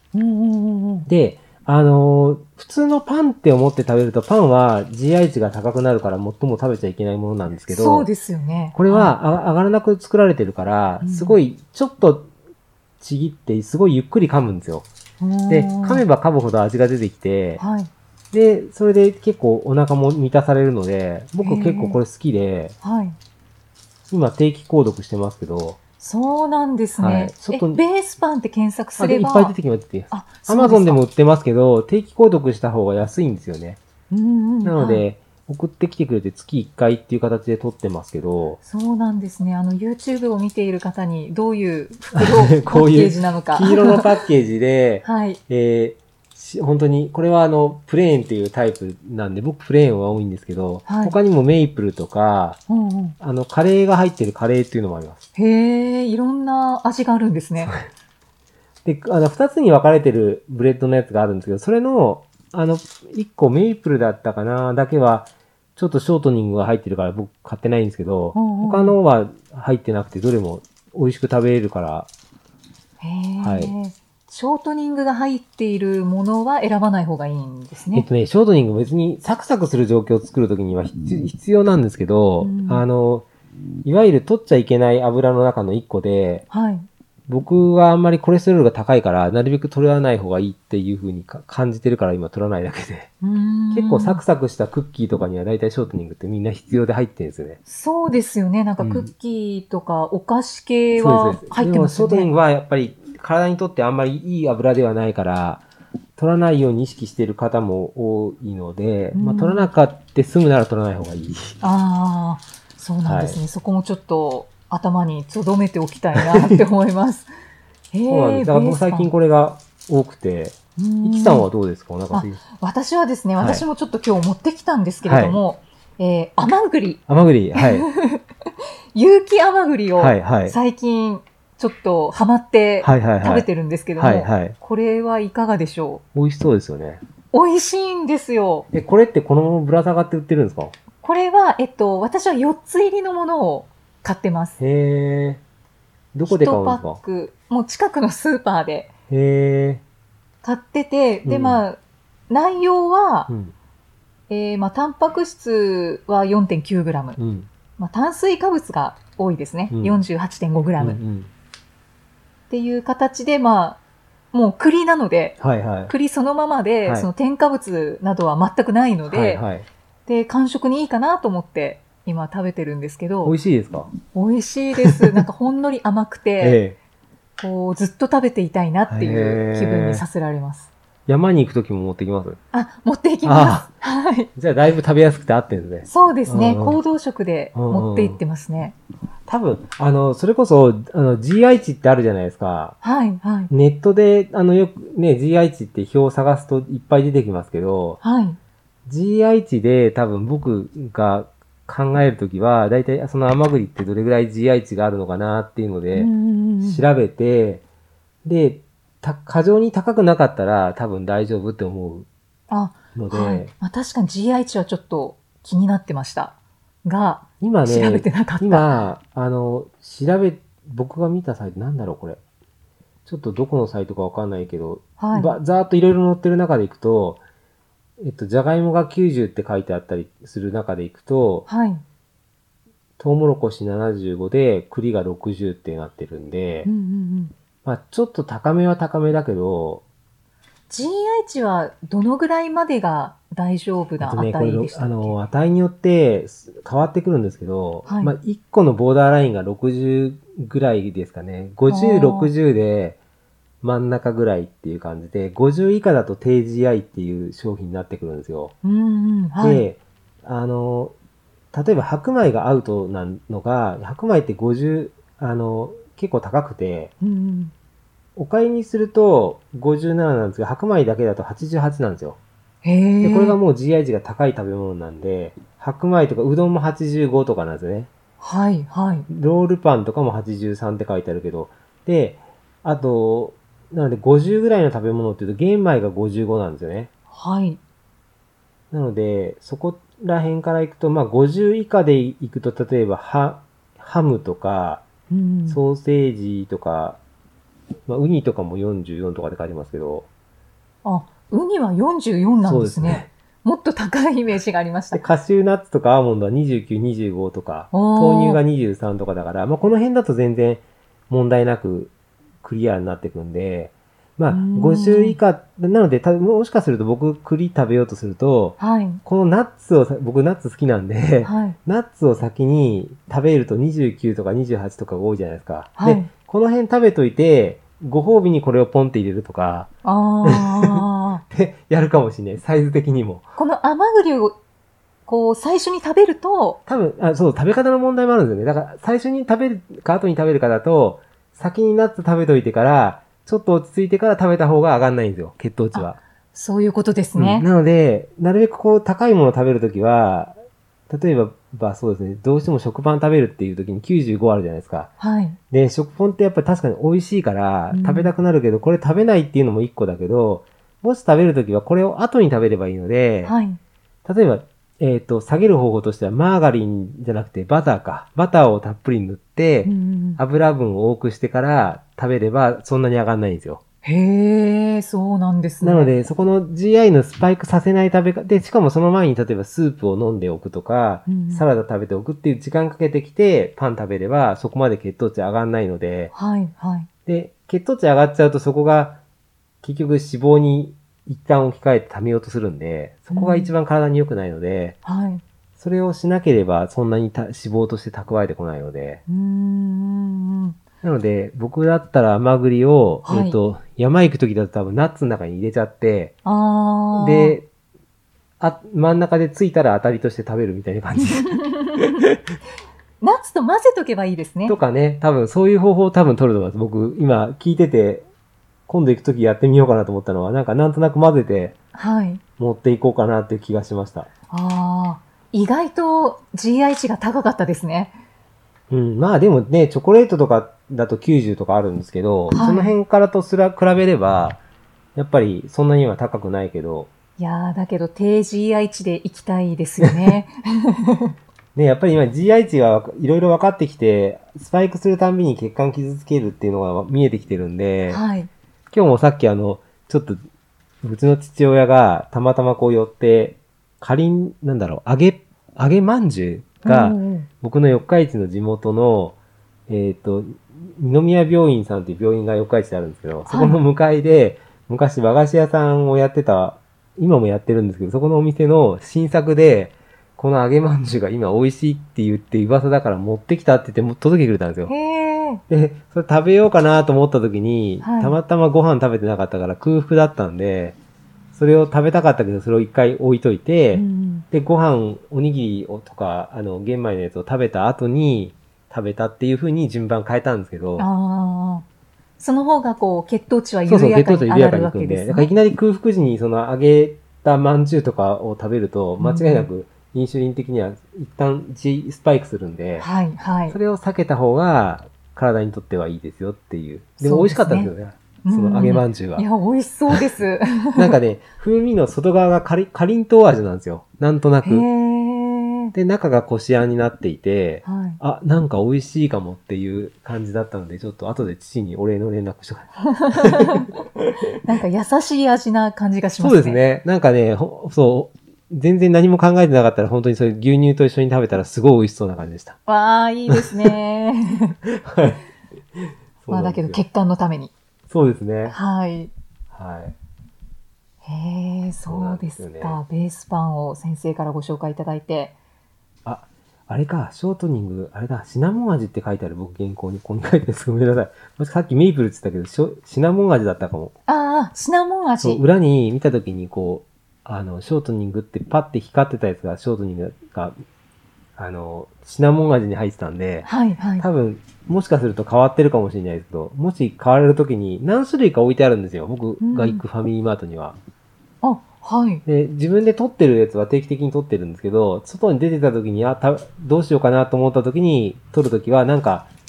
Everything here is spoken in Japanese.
うんうんうんうん。で、あのー普通のパンって思って食べると、パンは GI 値が高くなるから最も食べちゃいけないものなんですけど、そうですよね。これはあ上がらなく作られてるからう、んすごいちょっとちぎって、すごいゆっくり噛むんですよ。い、で、うーん噛めば噛むほど味が出てきて、はい。で、それで結構お腹も満たされるので、僕結構これ好きで、はい。今定期購読してますけど、そうなんですね。はいちょっとえ、ベースパンって検索すあでれいっば。ぱい出てきますっていう。あ、アそうマすかゾンでも、売ってますけど、定期購読した方が安いんですよね。うんうんうんなのはいで、送ってきてくれて月1回っていう形で撮ってますけど、そうなんですね。あの、YouTube を見ている方に、ど ういう袋こパうッいうケージなのか。黄色のパッケージで、はい。えーし本当に、これはあの、プレーンっていうタイプなんで、僕プレーンは多いんですけど、はい他にもメイプルとか、うんうん、あの、カレーが入ってるカレーっていうのもあります。へえ、いろんな味があるんですね。で、あの、二つに分かれてるブレッドのやつがあるんですけど、それの、あの、一個メイプルだったかな、だけは、ちょっとショートニングが入ってるから僕買ってないんですけど、うんうん他のは入ってなくて、どれも美味しく食べれるから、へえ、はいショートニングが入っているものは選ばない方がいいんですえっね。とね、ショートニング別にサクサクする状況を作るときには必必要なんですけど、うんあの、いわゆる取っちゃいけない油の中の一個で、はい。僕はあんまりコレステロールが高いから、なるべく取らない方がいいっていうふうにか感じてるから今取らないだけで。うーん結構サクサクしたクッキーとかには大体ショートニングってみんな必要で入ってるんですよね。そうですよね。なんかうんクッキーとかお菓子系そうはです。入っでてもまシすョよートニンね。グはやっぱり体にとってあんまりいい油ではないから、取らないように意識している方も多いので、うんまあ、取らなかって済むなら取らない方がいい。ああ、そうなんですね、はそこもちょっと頭に留めておきたいなって思い ます。へそうなんでえ、す。だから僕最近これが多くて、ベース感イキさんはどうですかお腹すいて。私はですね、はい私もちょっと今日持ってきたんですけれども、えー、甘栗、甘栗、はい。有機甘栗をはい、はい。最近ちょっとハマってはい、はい、食はべい。てるんですけども、はい、はい。これはいかがでしょ美味しそうですよね。う美味しいんですよ。え、これってこのままぶら下がって売ってるんですかこれは、えっと、私は4つ入りのものを買ってます。へえ。どこで買うんです1パかック、もう近くのスーパーでへえ。買ってて、で、うんまあ、内容はう、ん、えーまあ、タンパク質は 4.9g、うん。まあ、炭水化物が多いですね。うん 48.5g、うんうっん。ていう形で、まあ、もう栗なので、はい、はい。栗そのままで、はいその添加物などは全くないので、はい、はい。で、感触にいいかなと思って、今食べてるんですけ美ど、味しいですか美味し いです。なんかほんのり甘くて、ええ。こう、ずっと食べていたいなっていへうー気分にさせられます。山に行くときも持ってきますあ、持っていきます。はい。じゃあだいぶ食べやすくて合ってるんですね。そうですね。うんうん行動食で持っていってますね。多分、あの、それこそ、あの、GI 値ってあるじゃないですか。はい、はい。ネットで、あの、よくね、GI 値って表を探すといっぱい出てきますけど、はい。 GI 値で多分僕が考えるときは、だいたいその甘栗ってどれぐらい GI 値があるのかなっていうのでうん、うんうん調べて、で、た過剰に高くなかったら多分大丈夫って思あ、うので、はい。まあ、確かに GI 値はちょっと気になってました。が、今ね、調べてなかった。今、あの、調べ、僕が見たサイト、なんだろう、これ。ちょっとどこのサイトかわかんないけど、はい。ばざーっといろいろ載ってる中でいくと、えっと、じゃがいもが90って書いてあったりする中でいくと、はい。トウモロコシ75で栗が60ってなってるんでうんう、んうんまあちょっと高めは高めだけど、 GI 値はどのぐらいまでが大丈夫あなとね、これ値でし、たあっけ、の、値によってす変わってくるんですけど、はいまあ、1個のボーダーラインが60ぐらいですかね。50、あー60で真ん中ぐらいっていう感じで、50以下だと低 GI っていう商品になってくるんですよ。うんうん、はい。で、あの、例えば白米がアウトなのが、白米って50、あの、結構高くて、うんうん、お買いにすると57なんですが、白米だけだと88なんですよ。へえ。でこれがもう GI 値が高い食べ物なんで、白米とかうどんも85とかなんですよね。はい、はい。ロールパンとかも83って書いてあるけど、で、あと、なので50ぐらいの食べ物っていうと玄米が55なんですよね。はい。なので、そこら辺からいくと、まあ50以下でいくと、例えばハハムとか、うんうん、ソーセージとか、まあウニとかも44とかって書いてますけど、あ、ウニは44なんですね。。もっと高いイメージがありましたで、。カシューナッツとかアーモンドは29、25とか、おー豆乳が23とかだから、まあ、この辺だと全然問題なくクリアになってくんで、まあ、うん50以下、なので、たもしかすると僕、栗食べようとすると、はい。このナッツをさ、僕ナッツ好きなんで、はい。ナッツを先に食べると29とか28とかが多いじゃないですか。はで、い。この辺食べといて、ご褒美にこれをポンって入れるとか、あ で、やるかもしれない。サイズ的にも。あ。この甘栗を、こう、最初に食べると、多分、あ、そう、食べ方の問題もあるんですよね。だから、最初に食べるか、後に食べるかだと、先にナッツ食べといてから、ちょっと落ち着いてから食べた方が上がんないんですよ、血糖値は。そういうことですうんね。なので、なるべくこう、高いものを食べるときは、例えば、まあそうですね、どうしても食パン食べるっていうときに95あるじゃないですか。はい。で、食パンってやっぱり確かに美味しいからうん食べたくなるけど、これ食べないっていうのも一個だけど、もし食べるときはこれを後に食べればいいので、はい。例えば、えっ、と、下げる方法としては、マーガリンじゃなくてバターか。バターをたっぷり塗って、うんうんうん油分を多くしてから食べれば、そんなに上がんないんですよ。へえ、そうなんですね。なので、そこの GI のスパイクさせない食べ方、で、しかもその前に例えばスープを飲んでおくとか、うん、サラダ食べておくっていう時間かけてきて、パン食べれば、そこまで血糖値上がんないので、はい、はい。で、血糖値上がっちゃうと、そこが、結局脂肪に一旦置き換えて溜めようとするんで、そこが一番体に良くないので、はい。それをしなければそんなにた脂肪として蓄えてこないので、うーん。なので、僕だったら甘栗を、はいえっと、山行く時だと多分ナッツの中に入れちゃって、ああ。、で、あ、真ん中でついたら当たりとして食べるみたいな 感じ。ナッツと混ぜとけばいいですね。とかね、多分そういう方法を多分取ると思います。僕、今聞いてて、今度行く時やってみようかなと思ったのは、なんかなんとなく混ぜてはい。持っていこうかなっていう気がしました。ああ。意外と GI 値が高かったですね。うん、まあでもね、チョコレートとかだと90とかあるんですけど、はいその辺からとすら比べれば、やっぱりそんなには高くないけど、いやー、だけど低 GI 値で行きたいですよね。ね、やっぱり今 GI 値がいろいろ分かってきて、スパイクするたんびに血管傷つけるっていうのが見 えてきてるんで、はい。今日もさっきあの、ちょっと、うちの父親がたまたまこう寄って、かりん、なんだろう、揚げ、揚げまんじゅうが、うんうん僕の四日市の地元の、えっ、と、二宮病院さんっていう病院が四日市であるんですけど、そこの向かいで、昔和菓子屋さんをやってた、今もやってるんですけど、そこのお店の新作で、この揚げまんじゅうが今美味しいって言って噂だから持ってきたって言っても届けてくれたんですよ。へえ。で、それ食べようかなと思った時に、はいたまたまご飯食べてなかったから空腹だったんで、それを食べたかったけど、それを一回置いといて、うんで、ご飯、おにぎりをとか、あの、玄米のやつを食べた後に、食べたっていう風に順番変えたんですけど、ああ。その方がこう、血糖値はそうそう、緩や血か糖に値上緩やかがるにいわくけんでで、すだからいね。きなり空腹時にその揚げたまんじゅうとかを食べると、間違いなくインシュリン的には一旦 G スパイクするんで、はい、はいそ。れを避けた方が体にとってはいいですよっていう。でもそう美味でしすかねったんですよね。その揚げまんじゅうはうん。いや、美味しそうです。 へなんかね、風味の外側がかりかりんとう味なんですよ。なんとなく。え。で、中がこしあんになっていて、はい。あ、なんか美味しいかもっていう感じだったので、ちょっと後で父にお礼の連絡しとかないなんか優しい味な感じがしまそすうでね。す。ね。なんかね、ほそう、全然何も考えてなかったら、本当にそういう牛乳と一緒に食べたらすごい美味しそうな感じでした。わあ、いいで すね。まあ、だけど結血管のために。そうですね。はい。はい。へえ、そうですそうなんですよか。ベースパンを先生からご紹介いただいて。あ、あれか、ショートニング、あれだ、シナモン味って書いてある、僕原稿に。ここに書いてあるんですごめんなさい。もしさっきメイプルって言ったけどショ、シナモン味だったかも。ああ、シナモンそ味う、。裏に見たときに、こう、あの、ショートニングってパッて光ってたやつが、ショートニングが、あの、シナモン味に入ってたんで、はい、はい。多分、もしかすると変わってるかもしれないですけど、もし買われるときに何種類か置いてあるんですよ。僕が行くファミリーマートには。あ、はい。で、自分で撮ってるやつは定期的に撮ってるんですけど、外に出てた時に、あ、たどうしようかなと思った時に撮る時は、なんか、